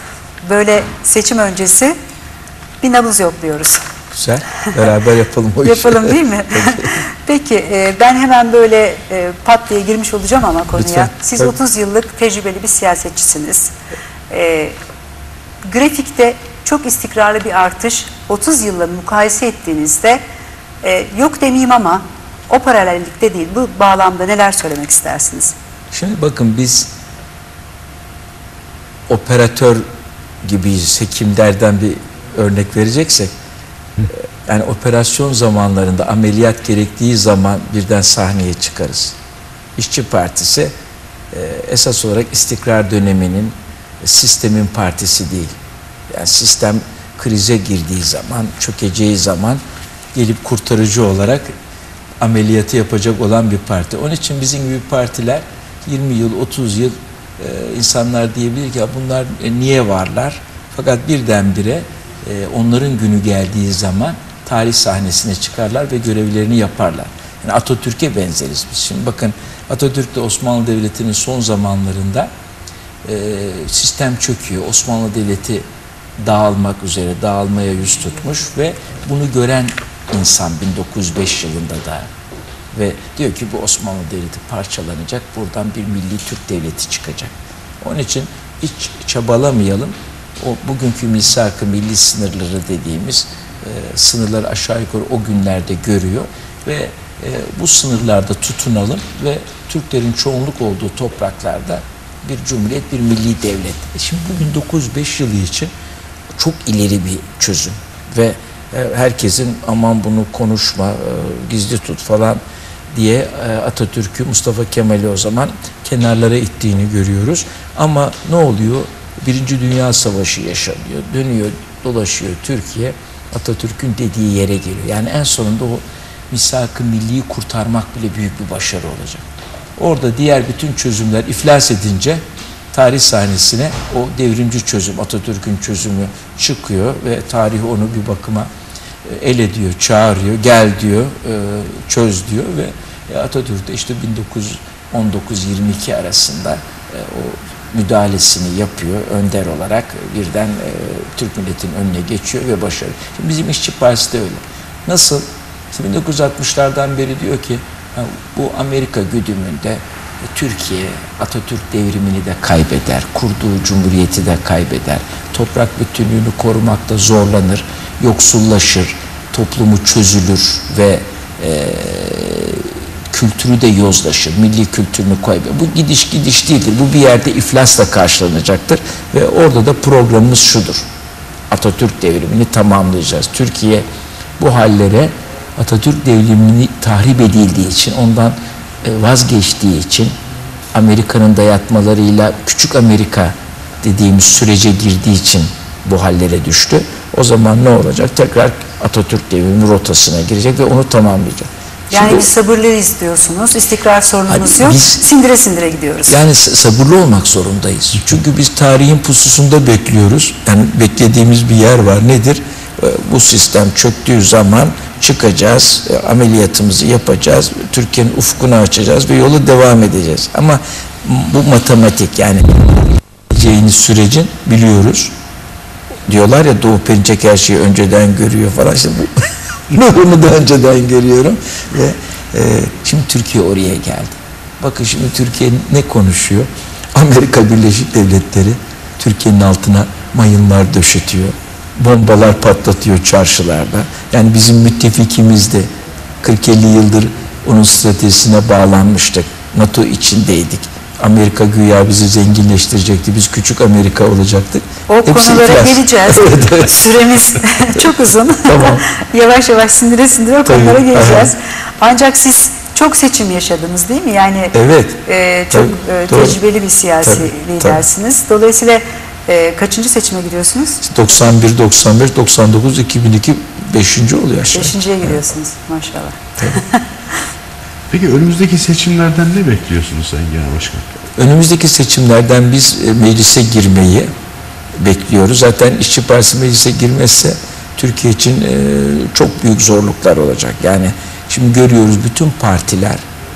böyle seçim öncesi bir nabız yokluyoruz. Güzel, beraber yapalım o işi. Yapalım değil mi? Peki e, ben hemen böyle e, pat diye girmiş olacağım ama konuya. Lütfen, Siz tabii. 30 yıllık tecrübeli bir siyasetçisiniz. E, grafikte çok istikrarlı bir artış 30 yılla mukayese ettiğinizde e, yok demeyeyim ama o paralellikte değil bu bağlamda neler söylemek istersiniz? Şimdi bakın biz operatör gibiyiz. Hekimlerden bir örnek vereceksek yani operasyon zamanlarında ameliyat gerektiği zaman birden sahneye çıkarız. İşçi Partisi e, esas olarak istikrar döneminin sistemin partisi değil. Yani sistem krize girdiği zaman, çökeceği zaman gelip kurtarıcı olarak ameliyatı yapacak olan bir parti. Onun için bizim gibi partiler 20 yıl, 30 yıl e, insanlar diyebilir ki "Ya bunlar e, niye varlar? Fakat birdenbire e, onların günü geldiği zaman tarih sahnesine çıkarlar ve görevlerini yaparlar. Yani Atatürk'e benzeriz biz. Şimdi bakın Atatürk de Osmanlı Devleti'nin son zamanlarında e, sistem çöküyor. Osmanlı Devleti dağılmak üzere, dağılmaya yüz tutmuş ve bunu gören insan 1905 yılında da ve diyor ki bu Osmanlı Devleti parçalanacak, buradan bir milli Türk Devleti çıkacak. Onun için hiç çabalamayalım. O bugünkü misak-ı milli sınırları dediğimiz sınırları aşağı yukarı o günlerde görüyor ve e, bu sınırlarda tutunalım ve Türklerin çoğunluk olduğu topraklarda bir cumhuriyet, bir milli devlet. E Şimdi bugün 905 yılı için çok ileri bir çözüm ve e, herkesin aman bunu konuşma, e, gizli tut falan diye e, Atatürk'ü, Mustafa Kemal'i o zaman kenarlara ittiğini görüyoruz. Ama ne oluyor? Birinci Dünya Savaşı yaşanıyor, dönüyor, dolaşıyor Türkiye. Atatürk'ün dediği yere geliyor. Yani en sonunda o misak-ı milliyi kurtarmak bile büyük bir başarı olacak. Orada diğer bütün çözümler iflas edince tarih sahnesine o devrimci çözüm, Atatürk'ün çözümü çıkıyor ve tarih onu bir bakıma e, el ediyor, çağırıyor, gel diyor, e, çöz diyor ve e, Atatürk de işte 1919-22 arasında o müdahalesini yapıyor önder olarak birden e, Türk milletinin önüne geçiyor ve başarıyor. Şimdi bizim İşçi Partisi de öyle. Nasıl? İşte 1960'lardan beri diyor ki bu Amerika güdümünde Türkiye Atatürk devrimini de kaybeder, kurduğu cumhuriyeti de kaybeder, toprak bütünlüğünü korumakta zorlanır, yoksullaşır, toplumu çözülür ve e, kültürü de yozlaşır, milli kültürünü kaybeder. Bu gidiş gidiş değildir, bu bir yerde iflasla karşılanacaktır ve orada da programımız şudur. Atatürk devrimini tamamlayacağız. Türkiye bu hallere Atatürk devrimini tahrip edildiği için, ondan e, vazgeçtiği için Amerika'nın dayatmalarıyla küçük Amerika dediğimiz sürece girdiği için bu hallere düştü. O zaman ne olacak? Tekrar Atatürk devrimi rotasına girecek ve onu tamamlayacak. Yani Şimdi- biz sabırlıyız diyorsunuz. İstikrar sorunumuz yok. biz- Sindire sindire gidiyoruz. Yani sabırlı olmak zorundayız. Çünkü biz tarihin pususunda bekliyoruz. Yani beklediğimiz bir yer var. Nedir? Ee, Bu sistem çöktüğü zaman çıkacağız, e, ameliyatımızı yapacağız, Türkiye'nin ufkunu açacağız ve yolu devam edeceğiz. Ama bu matematik yani sürecin biliyoruz. Diyorlar ya Doğu Perinçek her şeyi önceden görüyor falan. İşte bu nurunu da önceden görüyorum ve e, şimdi Türkiye oraya geldi. Bakın şimdi Türkiye ne konuşuyor? Amerika Birleşik Devletleri Türkiye'nin altına mayınlar döşetiyor. Bombalar patlatıyor çarşılarda. Yani bizim müttefikimiz de 40-50 yıldır onun stratejisine bağlanmıştık. NATO içindeydik. Amerika güya bizi zenginleştirecekti. Biz küçük Amerika olacaktık. O Hepsi konulara iflas. geleceğiz. Evet, evet. Süremiz çok uzun. Tamam. yavaş yavaş sindire sindire o Tabii, konulara geleceğiz. aha. Ancak siz çok seçim yaşadınız değil mi? Yani Evet. e, çok Tabii, e, doğru. tecrübeli bir siyasi Tabii, lidersiniz. Dolayısıyla e, kaçıncı seçime gidiyorsunuz? 91, 95, 99, 2002 5. oluyor aşağı. Beşinciye gidiyorsunuz maşallah. Peki önümüzdeki seçimlerden ne bekliyorsunuz Sayın Genel Başkan? Önümüzdeki seçimlerden biz e, meclise girmeyi bekliyoruz. Zaten İşçi Partisi meclise girmezse Türkiye için e, çok büyük zorluklar olacak. Yani şimdi görüyoruz bütün partiler